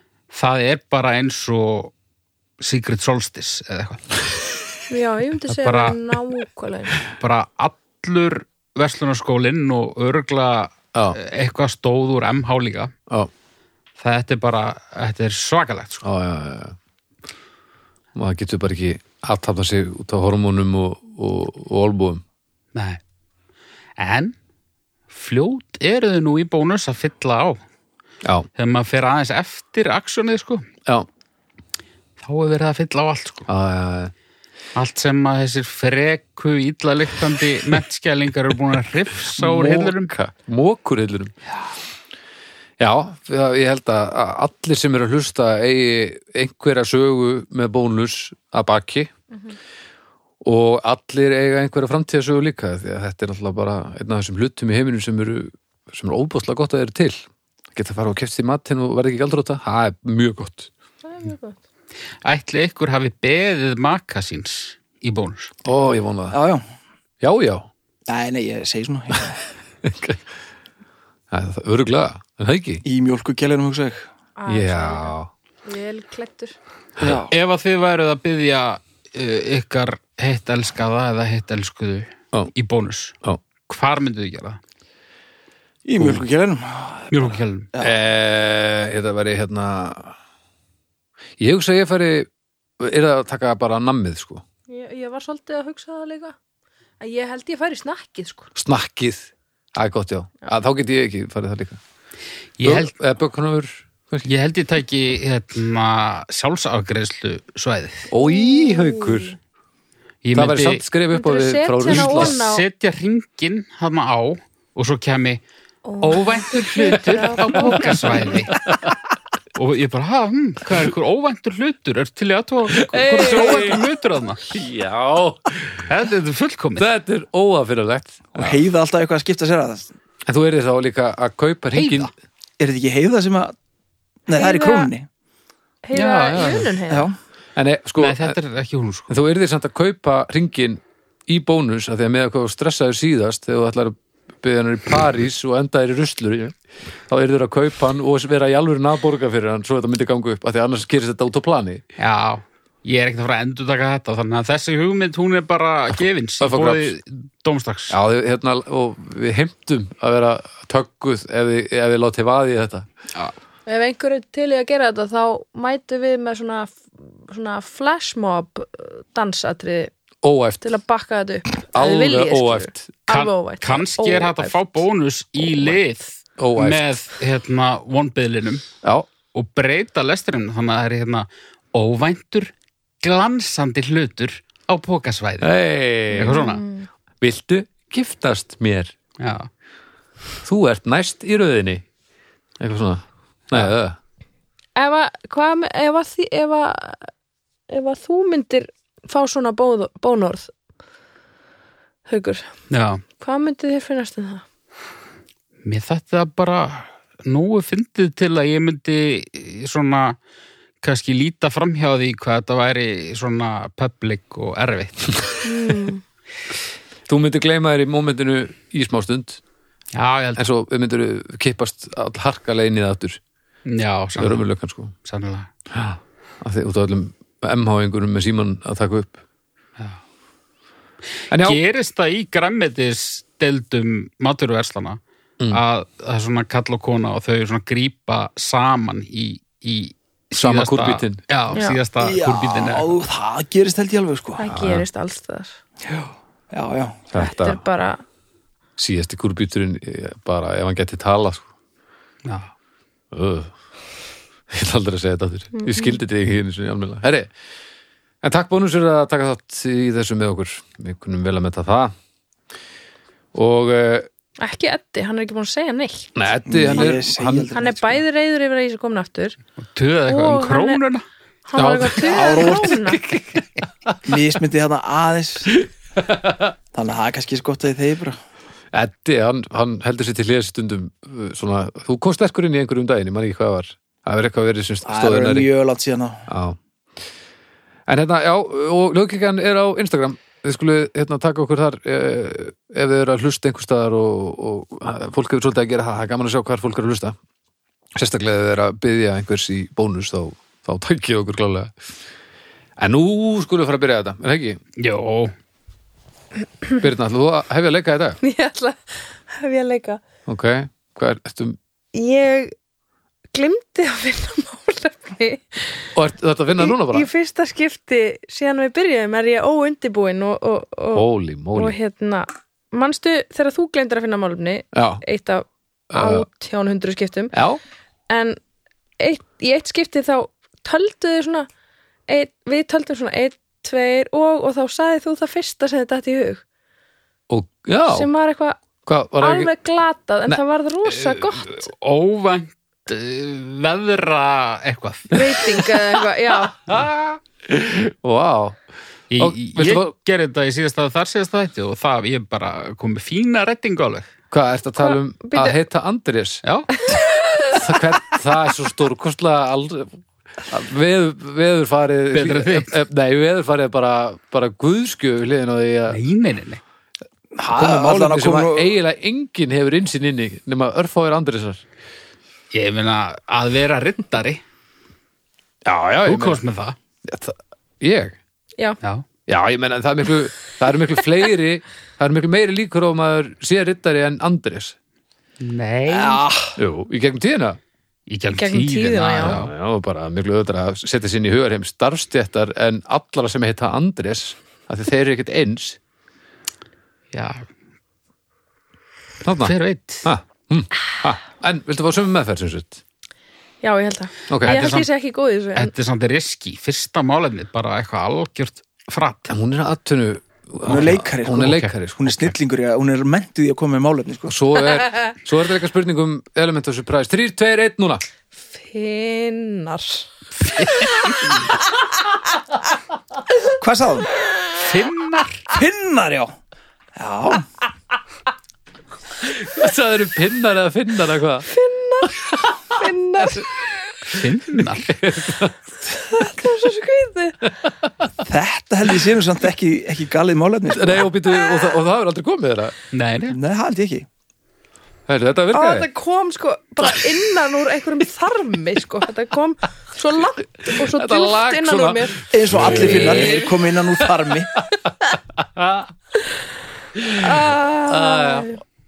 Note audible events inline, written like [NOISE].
það er bara eins og Secret Solstice eða eitthvað. Já, ég myndi segja bara- bara... nákvæmlega [LAUGHS] eins. bara allur verslunarskólinn og örgla Já. eitthvað stóð úr MH líka já, þetta er bara, þetta er svakalegt sko. já, já, já, já. Maður getur bara ekki aðtapna sig út af hormónum og, og, og olbúum. Nei. en fljót eru þau nú í bónus að fylla á Já, þegar maður fer aðeins eftir aksjónið sko, já, þá er verið að fylla á allt sko. já, já, já. allt sem að þessir freku illaliktandi [LAUGHS] mettskjælingar eru búin að hrifsa úr hillurum Mókurhillurum Já, það- ég held að að allir sem eru að hlusta eigi einhverja sögu með bónus að baki og allir eiga einhverja framtíðasögu líka því að þetta er alltaf bara einn af þessum hlutum í heiminum sem eru, sem eru óbúðslega gott að eru til geta að fara og kefst í matinn og verða ekki galdróta það er mjög gott Það er mjög gott. ætli ykkur hafi beðið maka síns í bónus Ó, ég vona það já, já Já, já, Nei, nei, ég segi svona ég- það er öruglega, en það ekki Í mjólkukjælinum hugsa ég Já, Vel klettur. Já, Ef að þið væruð að byggja uh, ykkar heitt elskaða eða heitt elskuðu Já. í bónus, já hvar mynduð þið gera það? í mjólkukjælinum Mjölkjálum. Eh, þetta væri hérna ég hugsa að ég færi er það að taka bara nammið sko Ég, ég var svolítið að hugsa það líka. Að ég held ég færi í snakkið, sko. snakkið, það er gott já, Að, þá get ég ekki farið það líka Ég held, Bö- eða bökunarur ég held ég tæki hérna, sjálfsafgreðslu svæðið. og íhaukur, Ég það væri samt skrif upp á Myndirðu við setja frá hana Rússland ofan á- setja ringin hana á [LAUGHS] og svo kemi óvæntur hlutur á bókasvæði. og ég bara, ha, hm, hvað er einhver óvæntur hlutur er til í aðtóa, hvað er þessi óvæntur hlutur þarna Já, þetta er fullkomið þetta er óafinnulegt Og heiða alltaf eitthvað að skipta sér að En þú erir þá líka að kaupa hringin Heiða. Er þetta ekki heiða sem að Nei, það er í Heiða- krónunni Heiða Já, já. í unun heiða Já, En e, sko, Nei, þetta er ekki hún sko En þú yrðir samt að kaupa ringin í bónus af því að með hvað þú stressaður síðast þegar þú ætlar að byggja hann í París og enda þér í ruslur þá yrðir að kaupa hann og vera í alvöru naðborga fyrir hann svo þetta myndi ganga upp af því að annars gerist þetta út á plani Já, ég er ekkert að fara að endurtaka þetta þannig að þessi hugmynd, hún er bara gefins Það er for bóði dómstags Já, þau- hérna, og við heimtum að vera tögguð ef við, ef við látið vaðið í þetta Ef einhverju til í að gera þetta þá mætu við með svona, svona flashmob uh, dansatriði Óæft, til að bakka þetta upp Ef þið alveg viljið, skilur. óæft Kann- Alveg óvægt kannski er hægt að fá Óvægt. bónus í lið Óæft. með hérna vonbyðlinum Já, og breyta lesturinn þannig að það er hérna óvæntur glansandi hlutur á pókasvæði hei eitthvað svona Viltu giftast mér? já. Þú ert næst í röðinni Eitthvað svona Nei, það Ef að, hvað, með- ef að, því- ef að, ef að þú myndir fá svona bóð, bónorð Haukur, já, hvað myndið þér finnast um það? mér þetta bara nógu fyndið til að ég myndi eh, svona kannski líta framhjá því hvað þetta væri svona public og erfitt Þú myndir gleyma þér í mómentinu í smástund já, ég held en svo myndir kippast all harkalega inn í það aftur já, Það er sannlega, ömurlökan sko sannlega. af því út af öllum MH-ingurum með síman að taka upp En já, gerist það í græmmetis deildum maturverslana Mm. að það er svona kall og kona og þau svona grípa saman í, í Sama síðasta- kúrbítinn. já, Já. síðasta já kúrbítin er það gerist held ég alveg sko Það gerist alls þar Já, já Þetta þetta er bara, síðasti kúrbíturinn eh, bara ef hann geti tala sko já. Öh. Ég ætla aldrei að segja þetta aftur Ég skildi þetta ekki hérna svona almennilega Herri, en takk bónus fyrir að taka þátt í þessu með okkur Við kunum vel að metta það Og uh, ekki Eddi, hann er ekki búin að segja neitt Nei, Eddi, hann er, Ég segi hann, aldrei Hann er bæði reyður yfir að ég sé komin aftur töða eitthvað um Og hann er- krónuna Hann var eitthvað að tuga króna Mísmyndi þarna aðeins Þannig að það er kannski skott að þeir bara Eddi, hann, hann heldur sér til hliða stundum uh, svona, þú kom sterkur inn í einhverjum daginn, ég man ekki hvað var það verið eitthvað verið sem Það stóður er næri mjög langt síðan á En hérna, já, og lögkikkan er á Instagram við skulum hérna taka okkur þar eh, ef við erum að hlusta einhvers staðar og, og eh, fólk hefur svolítið að gera það, það er gaman að sjá hvar fólk er að hlusta sérstaklega ef við erum að byggja einhvers í bónus þá, þá takkið okkur klálega En nú skulum við fara að byrja þetta, er það ekki? Jó, Byrna, ætlar þú að hefja að leika í dag? [LAUGHS] Ég ætla hef ég að leika Ok, hvað er, ertu, Ég glimti að finna [LAUGHS] málefni og ert, þetta að vinna núna bara? í, í fyrsta skipti síðan við byrjuðum er ég óundibúin og, og, og, Holy og moly hérna manstu þegar þú glemdir að finna málefni Já, eitt af Uh. 1800 skiptum já, en eitt, í eitt skipti þá töldu þið svona eitt, við töldum svona eitt, tveir og, og þá sagði þú það fyrsta sem þetta í hug og já sem var eitthvað Hvað var það ekki? Eh, alveg glatað en Nei. það varð rosa gott óvænt eh, veðra eitthvað veiting eða eitthvað, já Vá, Ég, Og, ég veistu hvað- gerði þetta í síðasta þar síðasta þætti og það ég bara kom með fína rettingu alveg hvað ert að tala um Hva- bíddu. að heita Andrés? Já, Það, hvern, það er svo stórkostlega aldrei Veður, veðurfarið Betra en þitt. Eh, Nei, veðurfarið er bara, bara guðskjöf hliðin á því að nei, nei, nei, nei. koma Allan að málefni sem koma að nú- eiginlega enginn hefur innsinn inni nema örfáir Andrésar Ég meina að vera rittari Já, já, Þú ég meina komst með það það- Ég? já, Já, Já, ég meina það er miklu, það eru miklu fleiri það eru miklu meiri líkur á að maður sé rittari en Andrés Nei Jú, í gegnum tíðina Í gegnum, Gegnum tíðina, já. Já, já, og bara miklu öðra að setja sér inn í hugarheim starfstjættar en allara sem heita Andrés af því þeir eru ekkert eins já. Þarna, Hver veit ha, hm, ha. En viltu fá sömu meðferð sem sett? já, ég held að Ok, ég en held samt- ég sé ekki góð í þessu en Þetta er samt riski, fyrsta málefni bara eitthvað algjört fratt hún er aðtunnu Hún er leikari, sko. hún er leikari sko. Hún er snillingur, í að- hún er mentuð í að koma með málefni, sko. og svo er, svo er þetta eitthvað spurning um element of surprise, 3, 2, 1 núna Finnar Hvað sagði hún? Finnar? Finnar, já. Já, það eru pinnar eða finnar eða hvað Finnar, Finnar? það er svo skrýði þetta held ég séum samt ekki, ekki galið málefni, sko. Nei, og, býtu, og, það, og það er aldrei komið þeirra Nei, nei. Nei, það held ég ekki. Heyrðu, þetta Á, virkaði þetta kom sko bara innan úr einhverjum þarmi sko, þetta kom svo langt og svo Þetta lak djúpt innan svona- úr mér Eins og allir finnar, þeir komi innan úr þarmi. ah,